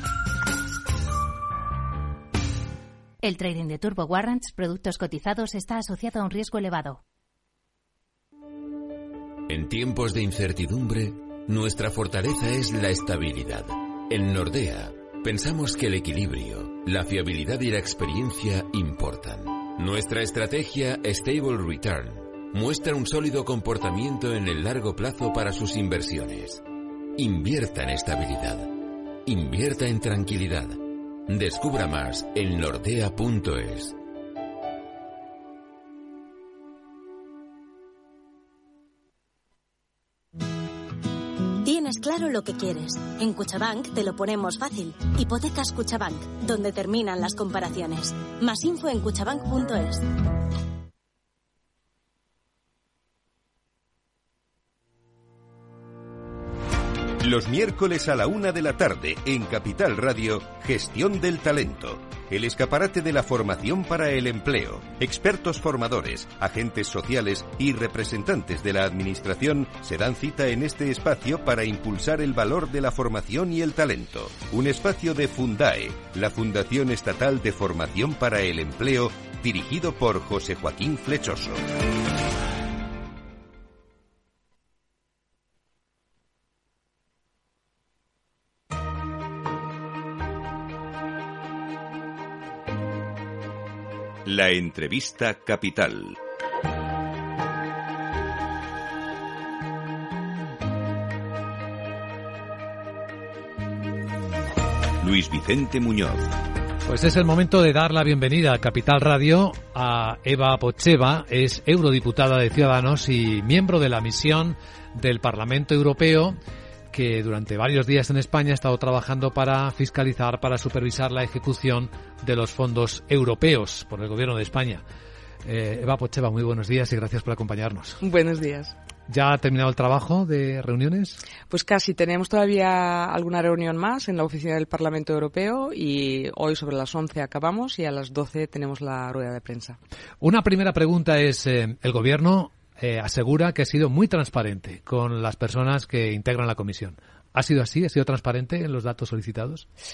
El trading de Turbo Warrants, productos cotizados, está asociado a un riesgo elevado. En tiempos de incertidumbre, nuestra fortaleza es la estabilidad. En Nordea, pensamos que el equilibrio, la fiabilidad y la experiencia importan. Nuestra estrategia Stable Return muestra un sólido comportamiento en el largo plazo para sus inversiones. Invierta en estabilidad. Invierta en tranquilidad. Descubra más en nordea.es. Tienes claro lo que quieres. En Cuchabank te lo ponemos fácil. Hipotecas Cuchabank, donde terminan las comparaciones. Más info en cuchabank.es. Los miércoles a la una de la tarde en Capital Radio, Gestión del Talento. El escaparate de la formación para el empleo. Expertos formadores, agentes sociales y representantes de la Administración se dan cita en este espacio para impulsar el valor de la formación y el talento. Un espacio de Fundae, la Fundación Estatal de Formación para el Empleo, dirigido por José Joaquín Flechoso. La entrevista capital. Luis Vicente Muñoz. Pues es el momento de dar la bienvenida a Capital Radio a Eva Pocheva, es eurodiputada de Ciudadanos y miembro de la misión del Parlamento Europeo que durante varios días en España ha estado trabajando para fiscalizar, para supervisar la ejecución de los fondos europeos por el Gobierno de España. Eh, Eva Pocheva, muy buenos días y gracias por acompañarnos. Buenos días. ¿Ya ha terminado el trabajo de reuniones? Pues casi. Tenemos todavía alguna reunión más en la oficina del Parlamento Europeo y hoy sobre las 11 acabamos y a las 12 tenemos la rueda de prensa. Una primera pregunta es, eh, ¿el Gobierno eh, asegura que ha sido muy transparente con las personas que integran la comisión. ¿Ha sido así? ¿Ha sido transparente en los datos solicitados?